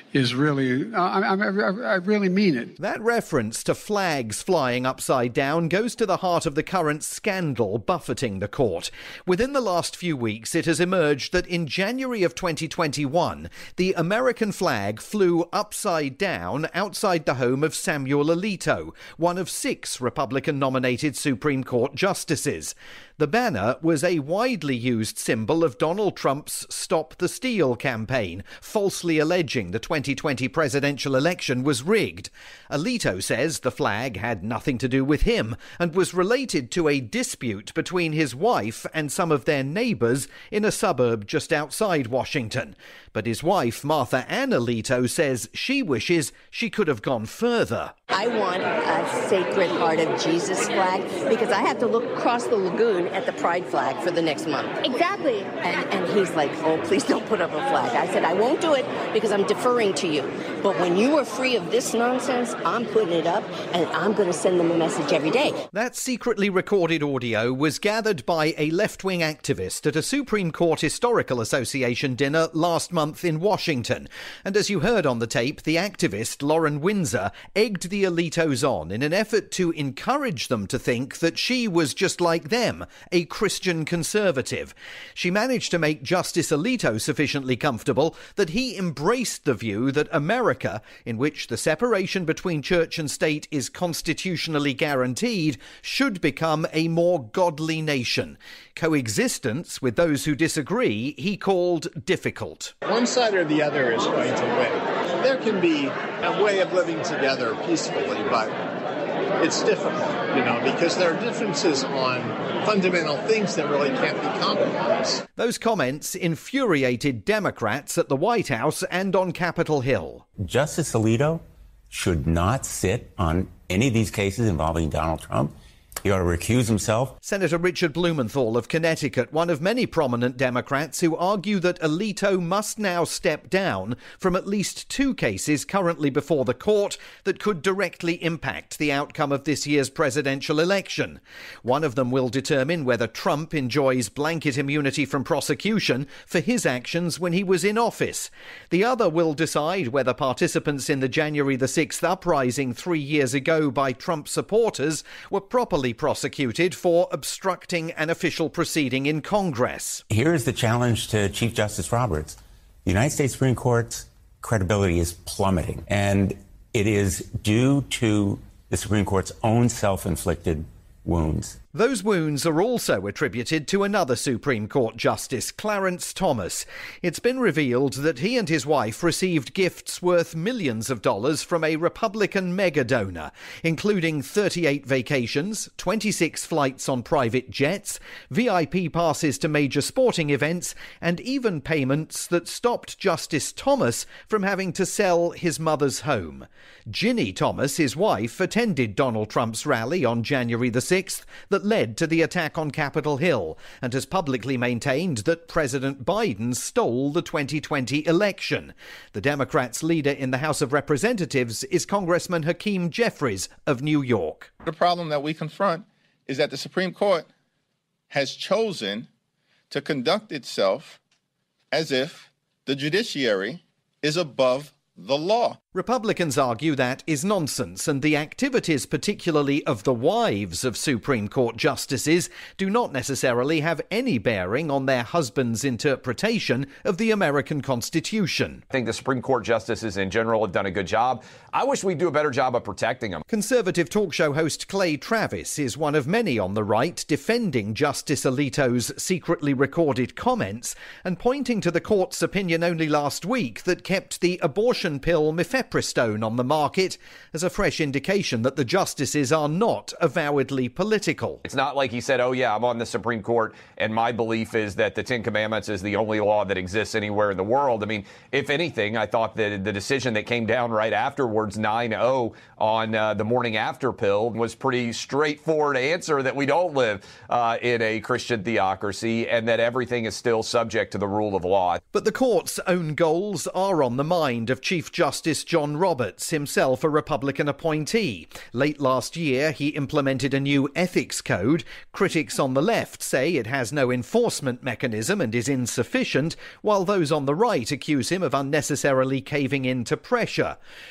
is really, I, I, I, really mean it. That reference to flags flying upside down goes to the heart of the current scandal buffeting the court. Within the last few weeks, it has emerged that in January of 2021, the American flag flew upside down outside the home of Samuel Alito, one of six Republican nominated Supreme Court justices. The banner was a widely used symbol of Donald Trump's Stop the Steal campaign, falsely alleging the 2020 presidential election was rigged. Alito says the flag had nothing to do with him and was related to a dispute between his wife and some of their neighbors in a suburb just outside Washington. But his wife, Martha Ann Alito, says she wishes she could have gone further. I want a Sacred Heart of Jesus flag because I have to look across the lagoon at the pride flag for the next month. Exactly. And, and he's like, oh, please don't put up a flag. I said, I won't do it because I'm deferring to you. But when you are free of this nonsense, I'm putting it up and I'm going to send them a message every day. That secretly recorded audio was gathered by a left wing activist at a Supreme Court Historical Association dinner last month in Washington. And as you heard on the tape, the activist, Lauren Windsor, egged the Alitos on in an effort to encourage them to think that she was just like them, a Christian conservative. She managed to make Justice Alito sufficiently comfortable that he embraced the view that America, in which the separation between church and state is constitutionally guaranteed, should become a more godly nation. Coexistence with those who disagree he called difficult. One side or the other is going to win. There can be a way of living together peacefully, but it's difficult, you know, because there are differences on fundamental things that really can't be compromised. Those comments infuriated Democrats at the White House and on Capitol Hill. Justice Alito should not sit on any of these cases involving Donald Trump. He ought to recuse himself. Senator Richard Blumenthal of Connecticut, one of many prominent Democrats who argue that Alito must now step down from at least two cases currently before the court that could directly impact the outcome of this year's presidential election. One of them will determine whether Trump enjoys blanket immunity from prosecution for his actions when he was in office. The other will decide whether participants in the January the 6th uprising three years ago by Trump supporters were properly prosecuted for obstructing an official proceeding in Congress. Here's the challenge to Chief Justice Roberts the United States Supreme Court's credibility is plummeting, and it is due to the Supreme Court's own self inflicted wounds. Those wounds are also attributed to another Supreme Court Justice, Clarence Thomas. It's been revealed that he and his wife received gifts worth millions of dollars from a Republican mega donor, including 38 vacations, 26 flights on private jets, VIP passes to major sporting events, and even payments that stopped Justice Thomas from having to sell his mother's home. Ginny Thomas, his wife, attended Donald Trump's rally on January the 6th that led to the attack on Capitol Hill and has publicly maintained that President Biden stole the 2020 election. The Democrats' leader in the House of Representatives is Congressman Hakeem Jeffries of New York. The problem that we confront is that the Supreme Court has chosen to conduct itself as if the judiciary is above the law. Republicans argue that is nonsense, and the activities, particularly of the wives of Supreme Court justices, do not necessarily have any bearing on their husbands' interpretation of the American Constitution. I think the Supreme Court justices in general have done a good job. I wish we'd do a better job of protecting them. Conservative talk show host Clay Travis is one of many on the right defending Justice Alito's secretly recorded comments and pointing to the court's opinion only last week that kept the abortion pill mifepristone on the market as a fresh indication that the justices are not avowedly political. It's not like he said, oh, yeah, I'm on the Supreme Court, and my belief is that the Ten Commandments is the only law that exists anywhere in the world. I mean, if anything, I thought that the decision that came down right afterwards, 9 0, on uh, the morning after pill, was pretty straightforward answer that we don't live uh, in a Christian theocracy and that everything is still subject to the rule of law. But the court's own goals are on the mind of Chief Justice John Roberts, himself a Republican appointee. Late last year, he implemented a new ethics code. Critics on the left say it has no enforcement mechanism and is insufficient, while those on the right accuse him of unnecessarily caving in to pressure.